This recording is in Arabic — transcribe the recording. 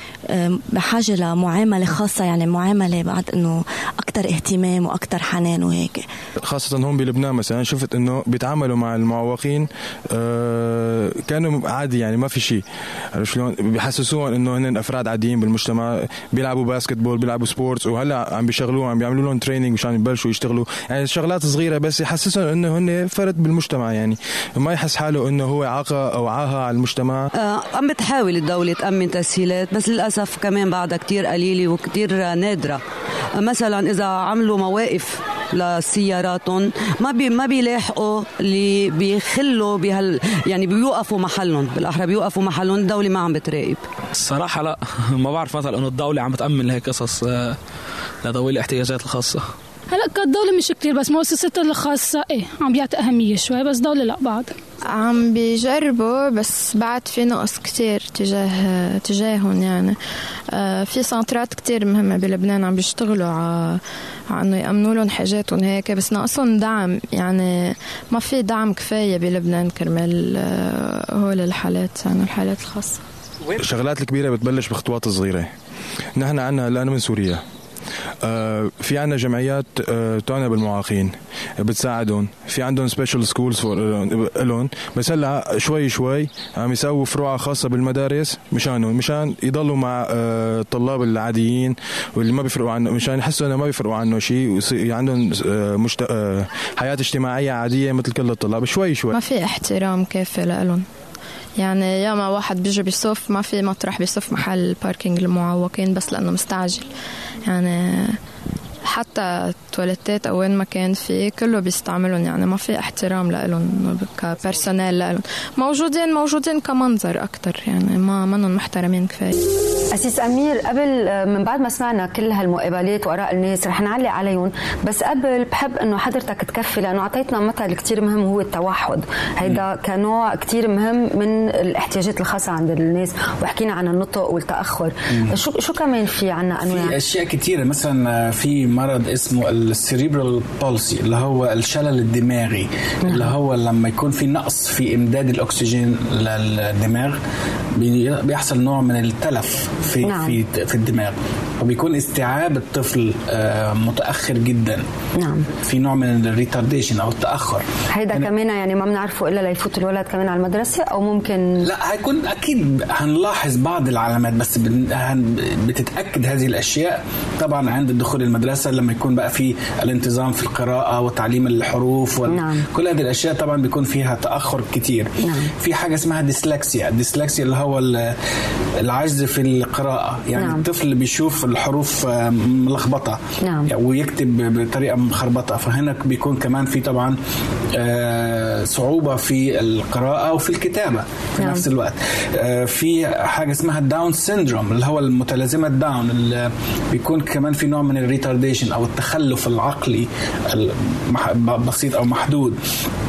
بحاجة لمعاملة خاصة يعني معاملة بعد إنه أكثر اهتمام وأكثر حنان وهيك. خاصة هون بلبنان مثلا شفت إنه بيتعاملوا مع المعوقين آه، كانوا عادي يعني ما في شيء. عرفت شلون؟ بيحسسوهم إنه هن أفراد عاديين بالمجتمع بيلعبوا باسكت بول بيلعبوا سبورتس وهلأ عم بيشغلوهم عم بيعملوا لهم تريننج مشان يبلشوا يشتغلوا. يعني شغلات صغيرة بس يحسسهم إنه هن فرد بالمجتمع يعني. ما يحس حاله إنه هو عاقة أو عاهة على المجتمع. آه عم بتحاول الدولة تأمن تسهيلات بس للأسف للأسف كمان بعدها كتير قليلة وكتير نادرة. مثلا إذا عملوا مواقف لسياراتهم ما بي ما بيلاحقوا اللي بيخلوا بهال يعني بيوقفوا محلهم بالأحرى بيوقفوا محلهم الدولة ما عم بتراقب. الصراحة لا ما بعرف مثلا إنه الدولة عم بتامن لهيك قصص آه، لذوي الاحتياجات الخاصة. هلأ كدولة مش كتير بس مؤسسات الخاصة إيه عم بيعطي أهمية شوي بس دولة لا بعد. عم بيجربوا بس بعد في نقص كتير تجاه تجاههم يعني. آه في سنترات كتير مهمة بلبنان عم بيشتغلوا على انه يأمنوا لهم حاجاتهم هيك بس ناقصهم دعم. يعني ما في دعم كفاية بلبنان كرمال آه هول الحالات يعني الحالات الخاصة. الشغلات الكبيرة بتبلش بخطوات صغيرة نحن عنا هلا من سوريا. في عندنا جمعيات آه، تعنى بالمعاقين بتساعدهم. في عندهم سبيشال سكولز لهم. بس هلا شوي شوي عم يسووا فروع خاصة بالمدارس مشانهم مشان يضلوا مع آه، الطلاب العاديين واللي ما بيفرقوا عنه مشان يحسوا إنه ما بيفرقوا عنه شيء عندهم مشت... حياة اجتماعية عادية مثل كل الطلاب. شوي شوي. ما في احترام كافي لهم يعني ياما واحد بيجي بيصف ما في مطرح بيصف محل باركينج المعوقين بس لأنه مستعجل. يعني حتى التواليتات أو وين ما كان في كله بيستعملهم. يعني ما في احترام لهم كبرسونيل لهم موجودين موجودين كمنظر أكثر يعني ما منهم محترمين كفاية. أسيس أمير قبل من بعد ما سمعنا كل هالمقابلات وآراء الناس رح نعلق عليهم. بس قبل بحب إنه حضرتك تكفي لأنه أعطيتنا مثل كثير مهم هو التوحد. هيدا كنوع كثير مهم من الاحتياجات الخاصة عند الناس. وحكينا عن النطق والتأخر. شو شو كمان في عنا أنواع؟ في أشياء كثيره مثلا في مرض اسمه السيريبرال بولسي اللي هو الشلل الدماغي اللي هو لما يكون في نقص في إمداد الأكسجين للدماغ بيحصل نوع من التلف في نعم. في في الدماغ. وبيكون استيعاب الطفل آه، متأخر جدا. نعم. في نوع من الريتارديشن أو التأخر. هيدا يعني كمان يعني ما بنعرفه إلا ليفوت الولد كمان على المدرسة أو ممكن لا هيكون أكيد هنلاحظ بعض العلامات بس بتتأكد هذه الأشياء طبعا عند الدخول المدرسة. لما يكون بقى في الانتظام في القراءة وتعليم الحروف وال... نعم. كل هذه الأشياء طبعا بيكون فيها تأخر كتير نعم. في حاجة اسمها ديسلكسيا الديسلكسيا اللي هو العجز في القراءة يعني نعم. الطفل بيشوف الحروف آه، ملخبطة نعم. ويكتب بطريقة مخربطة فهنا بيكون كمان في طبعا آه، صعوبة في القراءة وفي الكتابة في نعم. نفس الوقت آه، في حاجة اسمها الداون سيندروم اللي هو المتلازمة داون اللي بيكون كمان في نوع من الريتارديشن أو التخلف العقلي بسيط أو محدود.